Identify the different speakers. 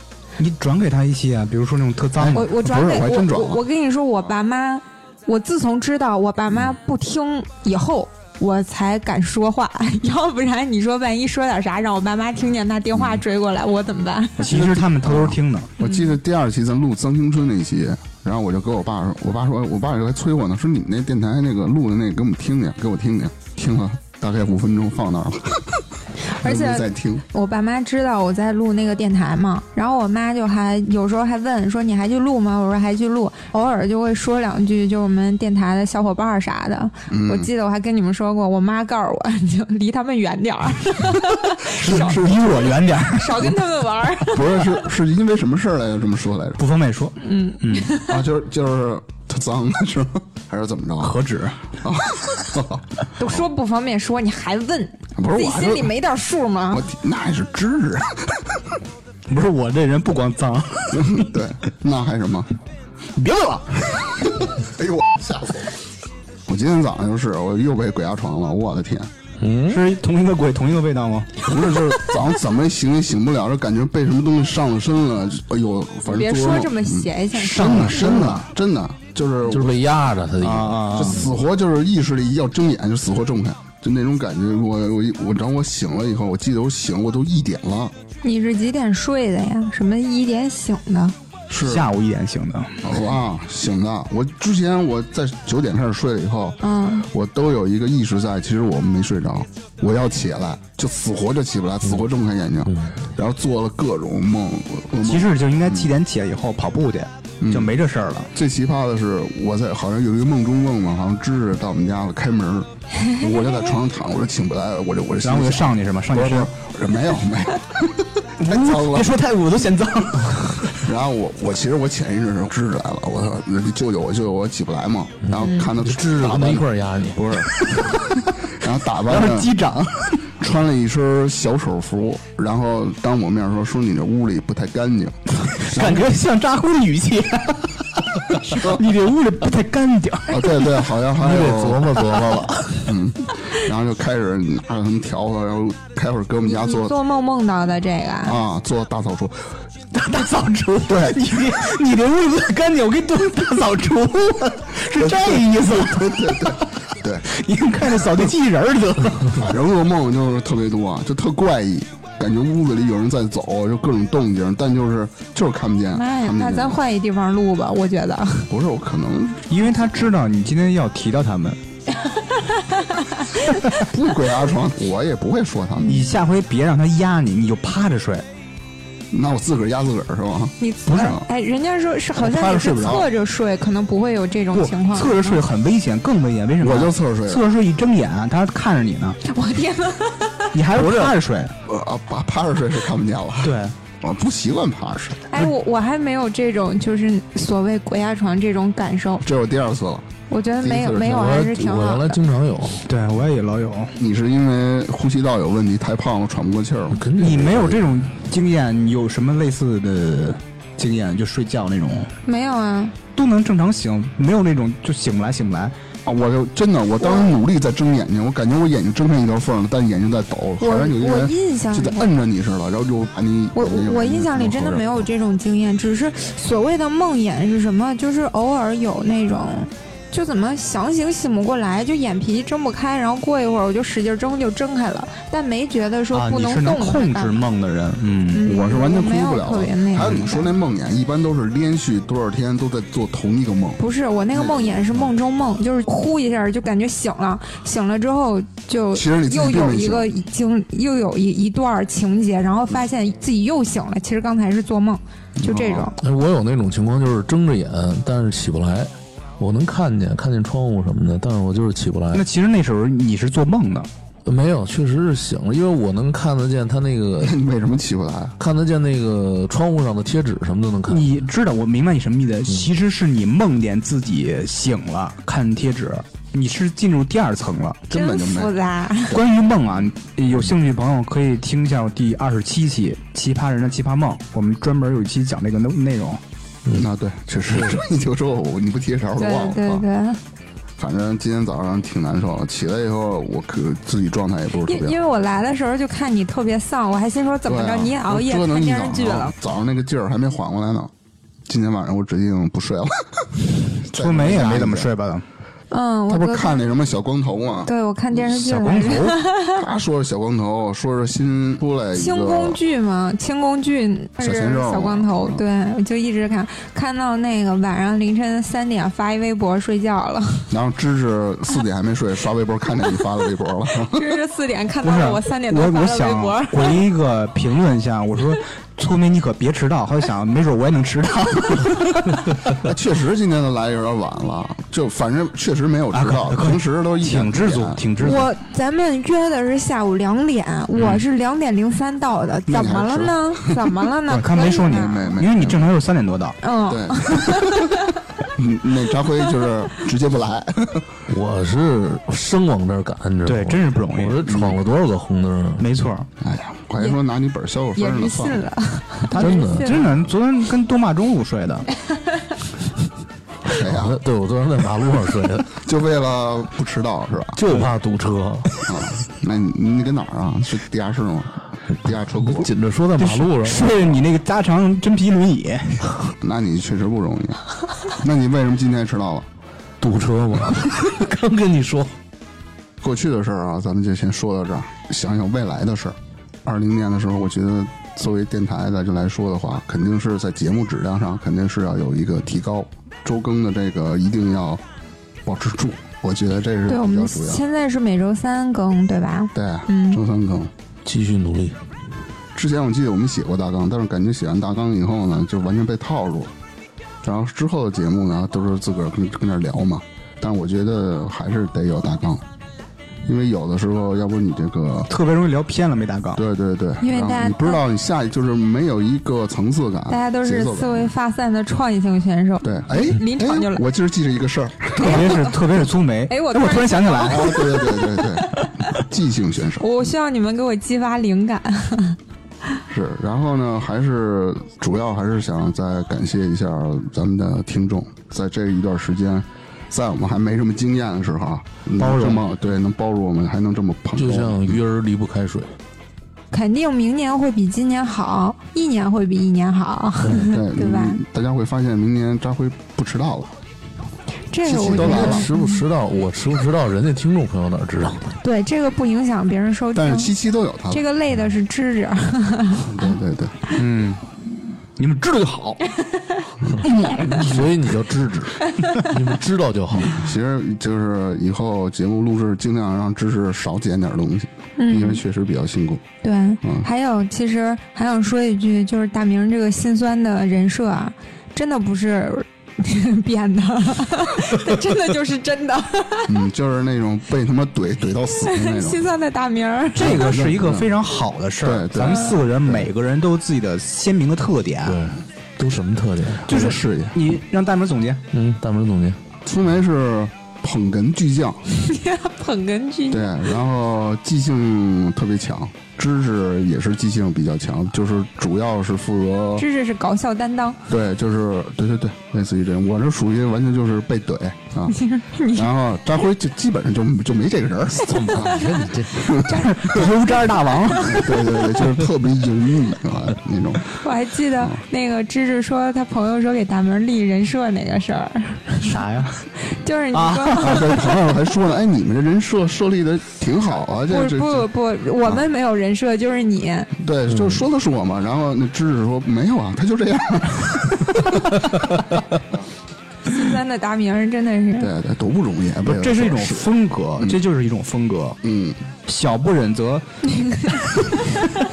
Speaker 1: 你转给他一些啊，比如说那种特脏的，
Speaker 2: 我我转
Speaker 3: 嗯不是
Speaker 2: 给
Speaker 3: 我还真啊转
Speaker 2: 我
Speaker 3: 了
Speaker 2: 我跟你说，我爸妈，我自从知道我爸妈不听以后，我才敢说话。 要不然你说万一说点啥，让我爸妈听见，那电
Speaker 3: 嗯
Speaker 2: 话追过来，我怎么办？
Speaker 1: 其实他们偷偷听的。
Speaker 3: 我记
Speaker 2: 嗯
Speaker 3: 得第二期咱录《脏青春》那期，然后我就跟我爸说，我爸说，我爸就还催我呢，说你们那电台那个录的那个给我们听听，给我听听，听了大概五分钟放 那儿了，
Speaker 2: 而且
Speaker 3: 还没再听，
Speaker 2: 我爸妈知道我在录那个电台嘛，然后我妈就还有时候还问说你还去录吗？我说还去录，偶尔就会说两句，就我们电台的小伙伴儿啥的。
Speaker 3: 嗯
Speaker 2: 我记得我还跟你们说过，我妈告诉我 你就离他们远点儿，
Speaker 1: 是是离我远点 儿，
Speaker 2: 少跟他们玩儿。
Speaker 3: 不是是 是因为什么事儿来着？这么说来着？
Speaker 1: 不方便说，
Speaker 3: 啊，就是就是他脏的是吗？还是怎么着？
Speaker 1: 何止？
Speaker 2: 都说不方便说，你还问，
Speaker 3: 啊不是
Speaker 2: 自己
Speaker 3: 我还
Speaker 2: 心里
Speaker 3: 说
Speaker 2: 没点数吗
Speaker 3: 我？那是知识，啊
Speaker 1: 不是我这人不光 脏，
Speaker 3: 对，那还什么？
Speaker 1: 你别问了。
Speaker 3: 哎呦，我吓死我了！我我今天早上就是我又被鬼压床了，我的天！
Speaker 4: 嗯，
Speaker 1: 是同一个鬼同一个味道吗？
Speaker 3: 不是，就是早上怎么醒也醒不了，就感觉被什么东西上了身了。哎呦，反正
Speaker 2: 别
Speaker 3: 昨
Speaker 2: 说
Speaker 3: 晚
Speaker 2: 这么邪性，
Speaker 3: 上了身了，真的就是
Speaker 4: 就是被压着他的意
Speaker 1: 啊
Speaker 4: 思。
Speaker 1: 啊！
Speaker 3: 就死活就是意识里一要睁眼就死活睁不开，就那种感觉。我我我，然后我醒了以后，我记得我醒我都一点了，
Speaker 2: 你是几点睡的呀？什么一点醒的？
Speaker 3: 是
Speaker 1: 下午一点醒的，
Speaker 3: 我
Speaker 1: 嗯
Speaker 3: 啊醒的。我之前我在九点开始睡了以后，
Speaker 2: 嗯，
Speaker 3: 我都有一个意识在，其实我没睡着，我要起来，就死活就起不来，死活睁不开眼睛，然后做了各种梦。噩梦
Speaker 1: 嗯其实就应该七点起来以后跑步去，
Speaker 3: 嗯
Speaker 1: 就没这事儿了。
Speaker 3: 最奇葩的是，我在好像有一个梦中梦嘛，好像芝芝到我们家了，开门儿，我就在床上躺，我就醒不来了，我就我就
Speaker 1: 然后我就
Speaker 3: 心想
Speaker 1: 上去是吗？上
Speaker 3: 不
Speaker 1: 去哎
Speaker 3: 是不是，我
Speaker 1: 身
Speaker 3: 说没有没有， 太脏了
Speaker 1: 别。说太恶，我都嫌脏了。
Speaker 3: 然后我我其实我潜意识是芝芝来了，我说你救救我救救我，起不来嘛。然
Speaker 1: 嗯
Speaker 3: 后看他
Speaker 4: 支着
Speaker 3: 打
Speaker 4: 跟他
Speaker 3: 扮
Speaker 4: 一，块儿压你，不是？
Speaker 3: 然后打扮
Speaker 1: 然后
Speaker 3: 的
Speaker 1: 击掌，
Speaker 3: 穿了一身小手服，然后当我面说说你这屋里不太干 净，
Speaker 1: 感觉像扎呼的语气。 你这屋里不太干净。
Speaker 3: 啊对对，好 像还
Speaker 4: 你
Speaker 3: 有
Speaker 4: 得琢磨琢磨了。
Speaker 3: 嗯，然后就开始拿着他们笤帚，然后开会儿给我们家
Speaker 2: 你
Speaker 3: 做
Speaker 2: 做梦梦到的这个啊？
Speaker 3: 啊，做大扫除，
Speaker 1: 大大扫除，
Speaker 3: 对
Speaker 1: 你这你这屋子不太干净，我给你做大扫除， 是这意思 吗？
Speaker 3: 对对对对，
Speaker 1: 你看着扫地机器人儿得 了。
Speaker 3: 反正噩梦就是特别多，就特怪异，感觉屋子里有人在走，就各种动静，但就是就是看不见，
Speaker 2: 妈呀，
Speaker 3: 看不
Speaker 2: 那
Speaker 3: 见
Speaker 2: 咱
Speaker 3: 人。
Speaker 2: 换一地方录吧，我觉得。
Speaker 3: 不是我可能
Speaker 1: 因为他知道你今天要提到他们，
Speaker 3: 不鬼压床，我也不会说他们。
Speaker 1: 你下回别让他压你，你就趴着睡。
Speaker 3: 那我自个儿压自个儿是吧？
Speaker 2: 你
Speaker 3: 不是
Speaker 2: 哎，人家说是好像
Speaker 1: 趴着
Speaker 2: 你
Speaker 1: 睡
Speaker 2: 是
Speaker 1: 不着
Speaker 2: 侧着睡，可能不会有这种
Speaker 1: 不，
Speaker 2: 情况。
Speaker 1: 侧着睡很危险，更危险。为什么？
Speaker 3: 我就侧着睡
Speaker 1: 侧着睡一睁眼，他看着你 呢，
Speaker 2: 我天哪！
Speaker 1: 你还是趴着睡。
Speaker 3: 我啊趴趴着睡是看不见了，
Speaker 1: 对，
Speaker 3: 我不习惯趴着睡，
Speaker 2: 哎，我我还没有这种就是所谓鬼压床这种感受，
Speaker 3: 这是我第二次了。
Speaker 2: 哎我觉得
Speaker 3: 第一
Speaker 2: 没有
Speaker 3: 次
Speaker 2: 没有
Speaker 4: 我
Speaker 2: 还是挺
Speaker 4: 我
Speaker 2: 好
Speaker 4: 原来
Speaker 2: 的。
Speaker 4: 经常有，
Speaker 1: 对我也老有。
Speaker 3: 你是因为呼吸道有问题，太胖了喘不过气儿
Speaker 1: 啊
Speaker 3: 吗？
Speaker 4: 肯定
Speaker 1: 你没有这种经验，你有什么类似的经验？就睡觉那种
Speaker 2: 没有啊，
Speaker 1: 都能正常醒，没有那种就醒不来，醒不来。
Speaker 3: 啊，我就真的，我当时努力在睁眼睛，我感觉我眼睛睁开一条缝了，但眼睛在抖，
Speaker 2: 我
Speaker 3: 好像有一个
Speaker 2: 我
Speaker 3: 人
Speaker 2: 印象
Speaker 3: 就在
Speaker 2: 里
Speaker 3: 摁着你似的，然后就把你。
Speaker 2: 嗯我我印象里真的没有这种经验，只是所谓的梦魇是什么？就是偶尔有那种，就怎么想醒醒不过来，就眼皮睁不开，然后过一会儿我就使劲睁就睁开了，但没觉得说
Speaker 1: 啊，
Speaker 2: 不
Speaker 1: 你是能
Speaker 2: 动弹
Speaker 1: 控
Speaker 2: 的
Speaker 1: 制梦的人，嗯，
Speaker 2: 嗯
Speaker 3: 我是完全控制不了
Speaker 2: 我没有特别那
Speaker 3: 的。
Speaker 2: 个
Speaker 3: 还有你说那梦魇，一般都是连续多少天都在做同一个梦，
Speaker 2: 不是我那个梦魇是梦中梦，就是呼一下就感觉醒了，醒了之后就
Speaker 3: 其实你自己
Speaker 2: 又
Speaker 3: 并
Speaker 2: 有
Speaker 3: 没
Speaker 2: 一
Speaker 3: 醒
Speaker 2: 个经又有一一段情节，然后发现自己又醒了，其实刚才是做梦，就这种。
Speaker 3: 哦
Speaker 4: 哎，我有那种情况，就是睁着眼，但是起不来。我能看见，看见窗户什么的，但是我就是起不来
Speaker 1: 那。其实那时候你是做梦的，
Speaker 4: 没有，确实是醒了，因为我能看得见他那 个，
Speaker 3: 那你为什么起不来？
Speaker 4: 看得见那个窗户上的贴纸什么都能看。
Speaker 1: 你知道我明白你什么意
Speaker 3: 嗯
Speaker 1: 思，其实是你梦见自己醒了，看贴纸，你是进入第二层了。
Speaker 3: 根本就没
Speaker 2: 复杂，
Speaker 1: 关于梦啊，有兴趣的朋友可以听一下我第二十七期《奇葩人的奇葩梦》，我们专门有一期讲这个内内容。嗯
Speaker 3: 那对，确实， 你就说我你不提啥我都
Speaker 2: 对
Speaker 3: 忘
Speaker 2: 对
Speaker 3: 了。啊
Speaker 2: 对，
Speaker 3: 反正今天早上挺难受的，起来以后我可自己状态也不是特别好
Speaker 2: 因。因为我来的时候就看你特别丧，我还心说怎么着
Speaker 3: 对啊
Speaker 2: 你也熬夜
Speaker 3: 折腾啊
Speaker 2: 看
Speaker 3: 一
Speaker 2: 电
Speaker 3: 早
Speaker 2: 视
Speaker 3: 上
Speaker 2: 剧了，
Speaker 3: 早上那个劲儿还没缓过来呢。今天晚上我指定不睡了。
Speaker 1: 春梅也没怎么睡吧？
Speaker 2: 嗯，
Speaker 3: 他
Speaker 2: 我
Speaker 3: 不是
Speaker 2: 昨
Speaker 3: 看那什么小光头吗？
Speaker 2: 对我看电视剧
Speaker 1: 小
Speaker 2: 来
Speaker 1: 光头
Speaker 2: 着，
Speaker 3: 他说是小光头，说是新出来一个
Speaker 2: 清宫剧嘛，清宫剧
Speaker 3: 小鲜
Speaker 2: 是
Speaker 3: 肉
Speaker 2: 小光头
Speaker 3: 嗯，
Speaker 2: 对，我就一直看，看到那个晚上凌晨三点发一微博睡觉了，
Speaker 3: 然后芝芝四点还没睡，刷微博看见你发的微博了，
Speaker 2: 这是四点看
Speaker 1: 不
Speaker 2: 到
Speaker 1: 是，
Speaker 2: 了 我三点多发
Speaker 1: 我我
Speaker 2: 的微
Speaker 1: 想
Speaker 2: 博，
Speaker 1: 回一个评论一下，我说聪明你可别迟到，后来 想没准我也能迟到
Speaker 3: 哎确实今天的来有点晚了，就反正确实没有
Speaker 1: 啊
Speaker 3: 迟到，
Speaker 1: 可可
Speaker 3: 平时都一点
Speaker 1: 挺知足，
Speaker 3: 两点
Speaker 1: 挺知足。
Speaker 2: 我咱们约的是下午两点，
Speaker 1: 嗯
Speaker 2: 我是两点零三到的，
Speaker 3: 那
Speaker 2: 怎
Speaker 3: 你还
Speaker 2: 么了
Speaker 3: 迟
Speaker 2: 呢？怎么 了呢
Speaker 1: 我？啊看没说你
Speaker 2: 可以啊呢
Speaker 3: 没没，
Speaker 1: 因为你正常都是三点多到。
Speaker 2: 嗯，
Speaker 3: 对。嗯那张辉就是直接不 来，
Speaker 4: 我是生往这儿赶，你知道吗？
Speaker 1: 对真是不容易
Speaker 4: 我这闯了多少个红灯啊！
Speaker 1: 没错，
Speaker 3: 哎呀，我还说拿你本儿消个
Speaker 2: 也
Speaker 3: 分
Speaker 2: 迷
Speaker 3: 呢，
Speaker 2: 信
Speaker 3: 算了。
Speaker 1: 啊
Speaker 2: 了，
Speaker 4: 真的
Speaker 2: 也迷信了
Speaker 1: 真的，昨天跟东骂中午睡的，
Speaker 3: 谁哎呀、
Speaker 4: 哎对，我昨天在马路上睡 的，
Speaker 3: 就为了不迟到是吧？
Speaker 4: 就怕堵车。
Speaker 3: 啊，那你你搁哪儿啊？是地下室吗？地下车库？
Speaker 4: 紧着说在马路上，
Speaker 1: 睡你那个加长真皮轮椅，
Speaker 3: 那你确实不容易。那你为什么今天迟到了？
Speaker 4: 堵车 嘛。 刚跟你说，
Speaker 3: 过去的事儿啊，咱们就先说到这儿，想想未来的事儿。二零年的时候，我觉得作为电台的来说的话，肯定是在节目质量上肯定是要有一个提高，周更的这个一定要保持住，我觉得这是
Speaker 2: 对，我
Speaker 3: 比较
Speaker 2: 们
Speaker 3: 主要。
Speaker 2: 现在是每周三更，对吧？
Speaker 3: 对，
Speaker 2: 嗯
Speaker 3: 周三更。
Speaker 4: 继续努力。
Speaker 3: 之前我记得我们写过大纲，但是感觉写完大纲以后呢，就完全被套路了。然后之后的节目呢，都是自个儿跟跟那儿聊嘛。但是我觉得还是得有大纲，因为有的时候，要不你这个，
Speaker 1: 特别容易聊偏了没大纲。
Speaker 3: 对对对，
Speaker 2: 因为
Speaker 3: 然后
Speaker 2: 大家
Speaker 3: 你不知道你下一就是没有一个层次感，
Speaker 2: 大家都
Speaker 3: 节
Speaker 2: 是
Speaker 3: 奏感嗯
Speaker 2: 思维发散的创意性选手。
Speaker 3: 对，哎，
Speaker 2: 临场就
Speaker 3: 哎
Speaker 2: 来
Speaker 3: 我今儿记着一个事儿，
Speaker 1: 特别是特别是粗眉，
Speaker 2: 哎我
Speaker 1: 我突然想起
Speaker 3: 啊，
Speaker 1: 来，
Speaker 3: 对对对对对，即兴选手
Speaker 2: 我需要你们给我激发灵感。
Speaker 3: 是。然后呢，还是主要还是想再感谢一下咱们的听众，在这一段时间。在我们还没什么经验的时候啊，
Speaker 4: 包
Speaker 3: 能
Speaker 4: 容
Speaker 3: 这么对，能包容我们，还能这么捧
Speaker 4: 就
Speaker 3: 我们
Speaker 4: 像鱼儿离不开水，
Speaker 2: 肯定明年会比今年好，一年会比一年好，
Speaker 3: 对
Speaker 2: 对吧
Speaker 3: 嗯大家会发现，明年张辉不迟到了，
Speaker 2: 这个
Speaker 3: 自己
Speaker 2: 我觉
Speaker 3: 都来了
Speaker 2: 得
Speaker 4: 迟不迟到，我迟不迟到，人家听众朋友哪知道？
Speaker 2: 对，这个不影响别人收
Speaker 3: 但
Speaker 2: 听
Speaker 3: 是。七期都有他了。
Speaker 2: 这个累的是芝芝，
Speaker 3: 对对对，
Speaker 1: 嗯，你们知道就好。
Speaker 4: 所以你叫制止，你们知道就好。
Speaker 3: 其实就是以后节目录制尽量让知识少减点东西，因为
Speaker 2: 嗯，
Speaker 3: 确实比较辛苦。
Speaker 2: 对。
Speaker 3: 嗯，
Speaker 2: 还有，其实还想说一句，就是大明这个心酸的人设啊，真的不是 编的， 他真的就是真的。
Speaker 3: 嗯， 就是那种被他妈怼怼到死的那
Speaker 2: 心
Speaker 3: 种。
Speaker 2: 酸的大明儿，
Speaker 1: 这个是一个非常好的事儿，
Speaker 3: 对对
Speaker 1: 咱们四个人每个人都有自己的鲜明的特点。
Speaker 4: 对，都什么特点？
Speaker 1: 就是
Speaker 3: 事业。
Speaker 1: 你让大明总结，
Speaker 4: 嗯，大明总监，
Speaker 3: 粗梅是捧哏巨匠，
Speaker 2: 捧哏剧
Speaker 3: 对，然后记性特别强，知识也是记性比较强，就是主要是负责
Speaker 2: 芝芝是搞笑担当，
Speaker 3: 对，就是对对对，类似于这样。我这属于完全就是被怼啊，然后张辉就基本上就就没这个人 儿，
Speaker 4: 你看 你这
Speaker 1: 油渣大王，
Speaker 3: 对对对，就是特别油腻啊那 种。
Speaker 2: 我还记得那个芝芝说他朋友说给大明立人设那个事儿，
Speaker 1: 啥呀？
Speaker 2: 就是你说。
Speaker 3: 啊，对，朋友还说呢，哎，你们这人设设立的挺好啊，这
Speaker 2: 不
Speaker 3: 这
Speaker 2: 是不
Speaker 3: 这，
Speaker 2: 不，我们没有人设，就是你。
Speaker 3: 对，就说的是我嘛。然后那知识说没有啊，他就这样。
Speaker 2: 心酸的大明儿真的是，
Speaker 3: 对对，多不容易啊，
Speaker 1: 不是，
Speaker 3: 为了
Speaker 1: 这是一种
Speaker 3: 事
Speaker 1: 风格，
Speaker 4: 嗯
Speaker 1: 这就是一种风格。
Speaker 3: 嗯。
Speaker 1: 小不忍则